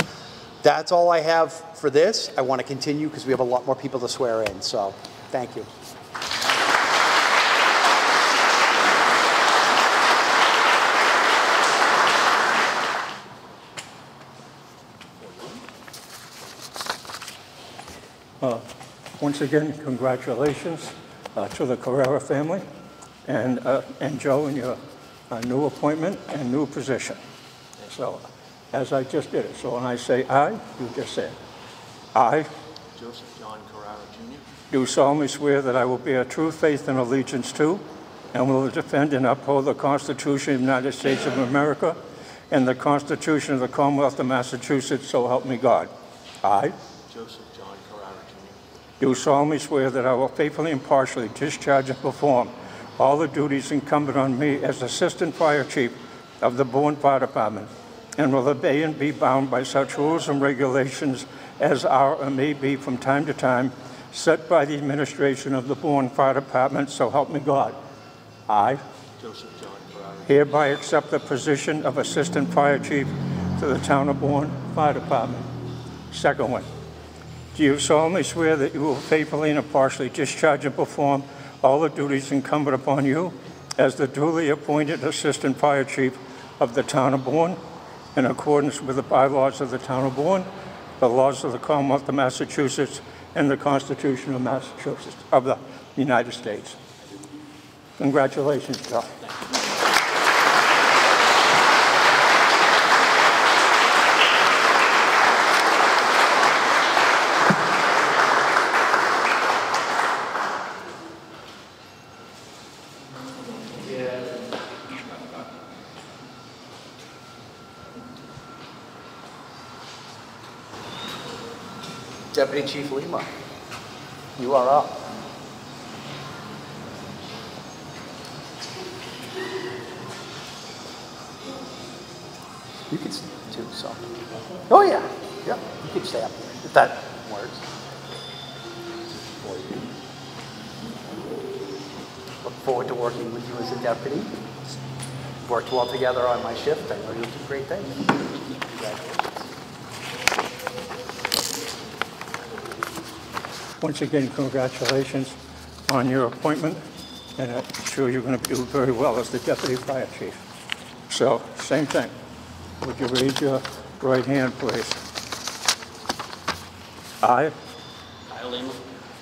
That's all I have for this. I want to continue because we have a lot more people to swear in, so thank you. Once again, congratulations uh, to the Carrara family and, uh, and Joe in your uh, new appointment and new position. So, as I just did it, so when I say I, you just say it. I Joseph John Carrara Jr. do solemnly swear that I will bear true faith and allegiance to and will defend and uphold the Constitution of the United States of America and the Constitution of the Commonwealth of Massachusetts, so help me God. I Joseph John Carrara Jr. do solemnly swear that I will faithfully and impartially discharge and perform all the duties incumbent on me as Assistant Fire Chief of the Bourne Fire Department, and will obey and be bound by such rules and regulations as are or may be from time to time set by the administration of the Bourne Fire Department, so help me God. I Joseph John Carrara. hereby accept the position of Assistant Fire Chief to the Town of Bourne Fire Department. Second one, do you solemnly swear that you will faithfully and impartially discharge and perform all the duties incumbent upon you as the duly appointed Assistant Fire Chief of the Town of Bourne in accordance with the bylaws of the Town of Bourne, the laws of the Commonwealth of Massachusetts, and the Constitution of Massachusetts, of the United States? Congratulations, Joe. Deputy Chief Lima, you are up. You can stay too, so. Oh, yeah, yeah, you can stay up here, if that works. Look forward to working with you as a deputy. Worked well together on my shift, I know you'll do great things. Once again, congratulations on your appointment, and I'm sure you're going to do very well as the Deputy Fire Chief. So, same thing. Would you raise your Right hand, please. I Kyle Lima,